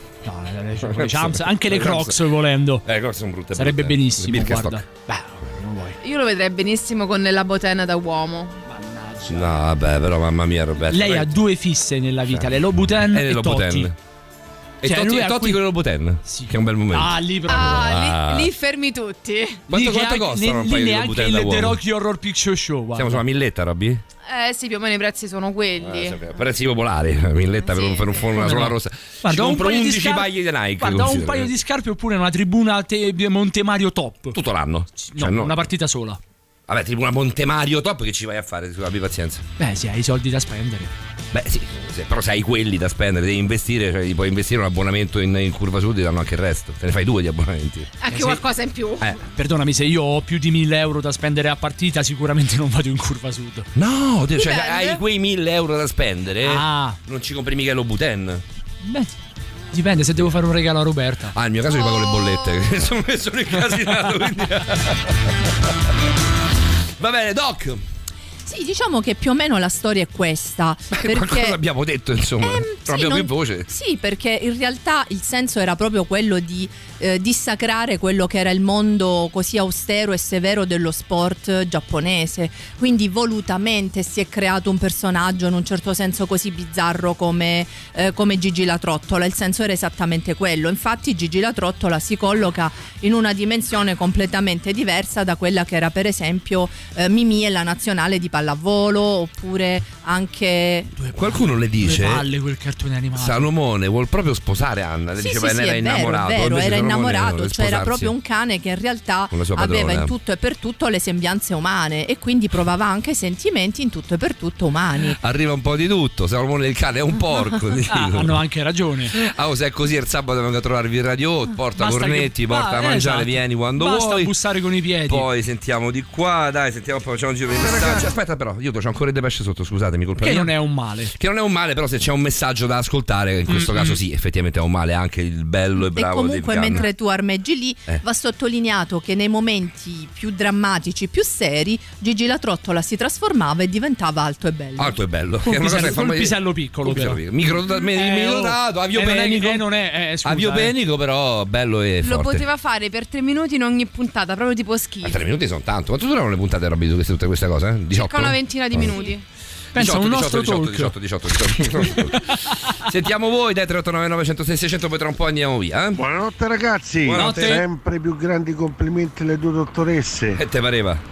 No, le, Champs, anche le Crocs volendo. Eh, Crocs sono brutte. Sarebbe brutte. benissimo, guarda. Beh, non vuoi. Io lo vedrei benissimo con la botena da uomo. No, vabbè, però mamma mia, Roberto. Lei ha due fisse nella vita, le Louboutin E e, le Louboutin. Totti. E Cioè, Totti, Totti qui- con le Louboutin. Che è un bel momento. Ah, lì proprio. Ah, Ah. Lì, lì fermi tutti. Quanto, Lì quanto costano un paio di neanche Louboutin il da The? Rocky Horror Picture Show. guarda. Siamo sulla milletta, Robby? Eh sì, più o meno i prezzi sono quelli. Prezzi popolari, milletta per, un, per un forno, una sola rossa. Ci Guarda, un compro paio di 11 scarpe- paglie di Nike. Guarda, un paio di scarpe oppure una tribuna te- Montemario top. Tutto l'anno? No, Cioè, no. una partita sola. Vabbè, tipo una Montemario top che ci vai a fare, abbi pazienza. Beh, sì, hai i soldi da spendere. Beh, sì, se- però se hai quelli da spendere, devi investire, cioè puoi investire un abbonamento in, in curva sud, ti danno anche il resto. Te ne fai due di abbonamenti. Anche Eh, qualcosa in più. Eh. Perdonami, se io ho più di 1000 euro da spendere a partita, sicuramente non vado in curva sud. No, te- cioè, Dipende. hai quei 1000 euro da spendere. Ah. Non ci compri mica lo Buten. Beh, dipende se devo fare un regalo a Roberta. Ah, nel mio caso io pago le bollette. che sono, sono incasinato. quindi- Va bene, Doc. Sì, diciamo che più o meno la storia è questa. Qualcosa Perché abbiamo detto, insomma. Ehm, sì, abbiamo non- più voce. Sì, perché in realtà il senso era proprio quello di eh, dissacrare quello che era il mondo così austero e severo dello sport giapponese. Quindi volutamente si è creato un personaggio in un certo senso così bizzarro come, eh, come Gigi La Trottola. Il senso era esattamente quello. Infatti Gigi La Trottola si colloca in una dimensione completamente diversa da quella che era per esempio eh, Mimì e la nazionale di pallavolo oppure anche Qualcuno le Due dice. palle quel cartone animato. Salomone vuol proprio sposare Anna. Le Sì, diceva sì, sì, era è vero, innamorato. vero, era Salomone innamorato, cioè era proprio un cane che in realtà aveva in tutto e per tutto le sembianze umane e quindi provava anche sentimenti in tutto e per tutto umani. Arriva un po' di tutto. Salomone il cane è un porco. Ah, hanno anche ragione. Ah, oh, se è così il sabato vengo a trovarvi il radio, porta Basta cornetti, che- porta Ah, a mangiare, esatto. vieni quando Basta vuoi. bussare con i piedi. Poi sentiamo di qua, dai, sentiamo poi facciamo un giro di messaggi. Aspetta però, io c'ho ancora il Depeche sotto, scusatemi, colpa Che mia. non è un male. Che non è un male, però se c'è un messaggio da ascoltare, in questo Mm, caso sì, effettivamente è un male anche il bello e E bravo comunque Dave Gunn. mentre tu armeggi lì Eh. va sottolineato che nei momenti più drammatici, più seri, Gigi la trottola si trasformava e diventava alto e bello. Alto e bello. Col Che è una cosa pisello, che fa col pisello piccolo, Col piccolo. Micro, Eh, oh. microdotato, Eh, non è- aviopenico. eh, non è- eh, scusa, aviopenico, però bello e Lo forte. poteva fare per tre minuti in ogni puntata, proprio tipo Ma schifo. tre minuti sono tanto. Quanto durano le puntate, Robby, queste, tutte queste cose? Eh? 18? Circa una ventina di minuti. Pensa a un 18, nostro 18, talk. 18, 18, 18. Sentiamo voi, dai 3899 106 600, poi tra un po' andiamo via. Eh? Buonanotte ragazzi, Buonanotte. sempre più grandi complimenti alle due dottoresse. Che te pareva?